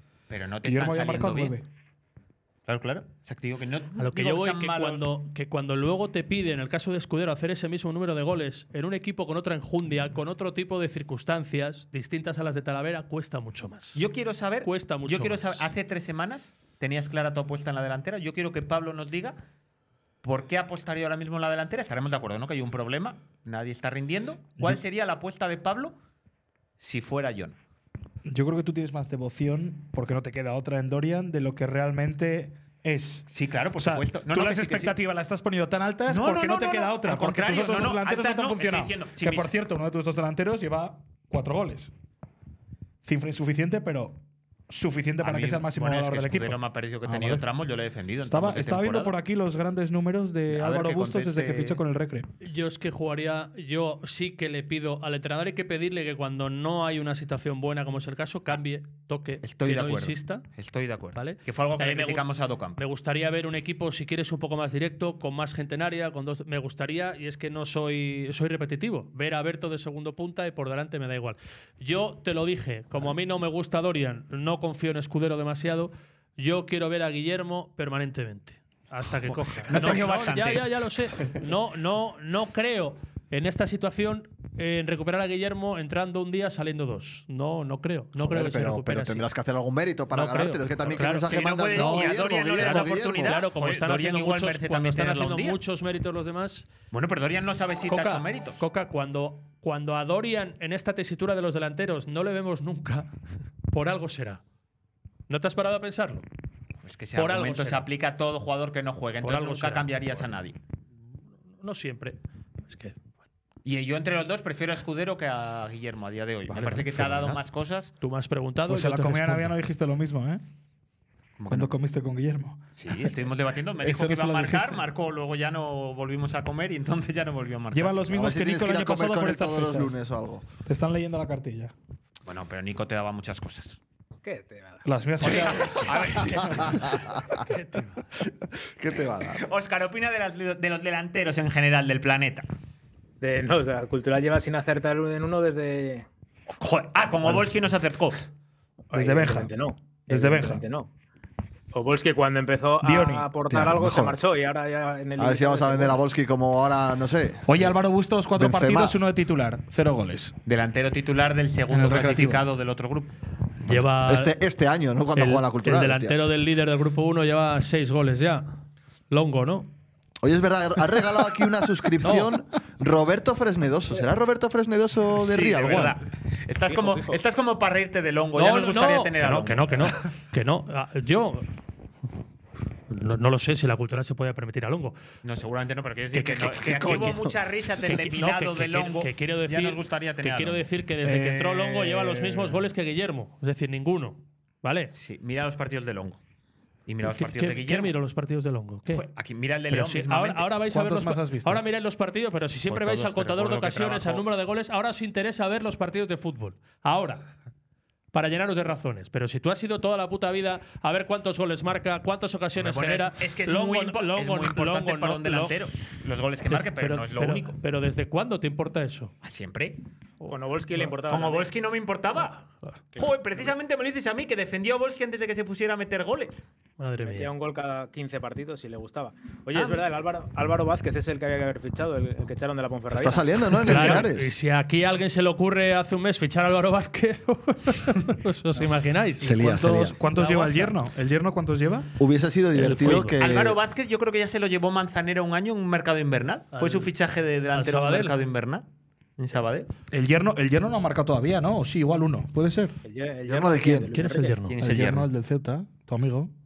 Pero no te Guillermo había están saliendo marcado bien. nueve. Claro, claro. Exacto, digo que no, A lo que digo yo voy, sean que malos. cuando, que cuando luego te piden, en el caso de Escudero, hacer ese mismo número de goles en un equipo con otra enjundia, con otro tipo de circunstancias distintas a las de Talavera, cuesta mucho más. Yo quiero saber. Cuesta mucho Yo quiero más. saber. Hace tres semanas tenías clara tu apuesta en la delantera. Yo quiero que Pablo nos diga por qué apostaría ahora mismo en la delantera. Estaremos de acuerdo, ¿no? Que hay un problema. Nadie está rindiendo. ¿Cuál sería la apuesta de Pablo si fuera John? Yo creo que tú tienes más devoción, porque no te queda otra en Dorian, de lo que realmente es. Sí, claro, por O sea, supuesto. tú que las sí, que sí. expectativas las estás poniendo tan altas porque no, te queda otra. Al Porque tus contrario, otros no, dos no, delanteros no altas te han no, estoy funcionado. diciendo, si que mis- por cierto, uno de tus dos delanteros lleva cuatro goles. Cifra insuficiente, pero suficiente A para mí, que sea el máximo bueno, es valor que del equipo. Escudero me ha parecido que Ah, tenía vale. tramos, yo lo he defendido. en Estaba, tramos de estaba viendo por temporada. aquí los grandes números de A ver Álvaro que Bustos desde que conteste- fichó con el Recre. Yo es que jugaría, yo sí que le pido al entrenador, hay que pedirle que cuando no hay una situación buena, como es el caso, cambie, toque, Estoy que de no acuerdo. insista. Estoy de acuerdo. ¿Vale? Que fue algo que A mí le me criticamos gusta- a Docamp. Me gustaría ver un equipo, si quieres, un poco más directo, con más gente en área, con dos. Me gustaría, y es que no soy, soy repetitivo, ver a Berto de segundo punta y por delante me da igual. Yo te lo dije, como a mí no me gusta Dorian, no confío en Escudero demasiado, yo quiero ver a Guillermo permanentemente. Hasta que coja. has tenido no, bastante. ya, ya, ya lo sé. No, no, no creo en esta situación en recuperar a Guillermo entrando un día, saliendo dos. No, no creo. No Joder, creo que se pero, recupere pero así. tendrás que hacer algún mérito para No ganarte. creo. Es que también Claro, qué mensaje si no mandas. puede No, ni a Guillermo, Dorian no le Guillermo, da la Guillermo. oportunidad. Claro, como Joder, están Dorian haciendo, igual muchos, merece cuando también están tenerlo un haciendo día. muchos méritos los demás. Bueno, pero Dorian no sabe si te ha hecho méritos. Coca, cuando, cuando a Dorian en esta tesitura de los delanteros no le vemos nunca, por algo será. ¿No te has parado a pensarlo? Pues que ese Por algo argumento se será. aplica a todo jugador que no juegue. Por Entonces algo nunca será. cambiarías a nadie. No siempre. Es que Y yo entre los dos prefiero a Escudero que a Guillermo a día de hoy. Vale, me parece que te ha dado fenomenal. más cosas. tú me has preguntado. Pues yo en la te comida respondo. navideña no dijiste lo mismo, ¿eh? Cuando comiste con Guillermo. Sí, estuvimos debatiendo. Me Eso dijo no que iba se a lo marcar, dijiste. marcó, luego ya no volvimos a comer y entonces ya no volvió a marcar. Llevan los A ver mismos si que tienes Nico que el ir a año comer pasado con por él estas todos los fechas. lunes o algo. Te están leyendo la cartilla. Bueno, pero Nico te daba muchas cosas. ¿Qué te va a dar? Las mías. ¿Qué te va a dar? Oscar, opina de, las- de los delanteros en general del planeta. De, no, o sea, Cultural lleva sin acertar uno en uno desde. Joder, ah, como Volsky nos acercó. Desde Benja. Eh, Evidentemente No. Desde Evidentemente No. Obolski cuando empezó Dioni. a aportar Hostia, algo no se jodas. marchó y ahora ya en el. A ver si vamos a vender a la Volsky como ahora, no sé. Oye, Álvaro Bustos, cuatro Benzema. partidos, uno de titular, cero goles. Delantero titular del segundo En el recreativo. clasificado del otro grupo. Lleva. Este, este año, ¿no? Cuando el, juega la cultura. el delantero del líder del grupo 1 lleva seis goles ya. Longo, ¿no? Oye, es verdad, ha regalado aquí una suscripción Roberto Fresnedoso. ¿Será Roberto Fresnedoso de Sí, Real One? verdad. Estás, como, estás como para reírte del hongo. ya nos gustaría tener que a no, Longo. que no, que no, que no. Ah, Yo no, no lo sé si la cultura se puede permitir a Longo. No, seguramente no, pero quiero decir ¿Qué- que, qué- no, qué- que qué aquí hubo coño? muchas risas del Que- no, depilado que- que del quiero- hongo. que quiero decir, ya nos gustaría tener que a quiero Longo. decir que desde que entró Longo lleva los mismos Eh. goles que Guillermo, es decir, ninguno, ¿vale? Sí, mira los partidos del hongo. Y mira los ¿Qué- partidos qué- de qué Guillermo. Pues, miro los partidos de Longo? ¿Qué? Joder, Aquí mira el de Pero León. sí, ahora, mismamente. ahora vais a ver los ¿Cuántos más pa- has visto? Ahora miráis los partidos, pero si siempre Pues vais todos, al te contador de recuerdo que ocasiones, al trabajo- número de goles, ahora os interesa ver los partidos de fútbol. Ahora. Para llenaros de razones. Pero si tú has ido toda la puta vida a ver cuántos goles marca, cuántas ocasiones Bueno, genera. es, es que es, Longo muy, no- impo- es Longo muy no- importante Longo para no- un delantero los goles que marque, pero, no es lo único. Pero ¿desde cuándo te importa eso? Ah, Siempre. Con Obolski le importaba. Como también. Ah, Volsky no me importaba. Joder, precisamente me lo dices a mí, que defendió a Volsky antes de que se pusiera a meter goles. Madre Metía mía. un gol cada 15 partidos y le gustaba. Oye, Ah, es verdad, el Álvaro, Álvaro Vázquez es el que había que haber fichado, el, el que echaron de la Ponferradina. Está saliendo, ¿no? En el Claro, y Linares. si aquí a alguien se le ocurre hace un mes fichar a Álvaro Vázquez, pues, ¿os, os imagináis? Se lía, se ¿Cuántos, lía. cuántos La lleva el guasa. yerno? ¿El yerno cuántos lleva? Hubiese sido divertido fútbol. que. Álvaro Vázquez, yo creo que ya se lo llevó Manzanero un año en un mercado invernal. Fue Al- su fichaje de delantero al en un Sabadell. mercado invernal. En Sabadell. El yerno, el yerno no ha marcado todavía, ¿no? O sí, igual uno. Puede ser. El, ye- el ¿Yerno yerno de quién? Luis ¿Quién es el Enrique. yerno? ¿Quién es el yerno, yerno? el del Celta, tu amigo.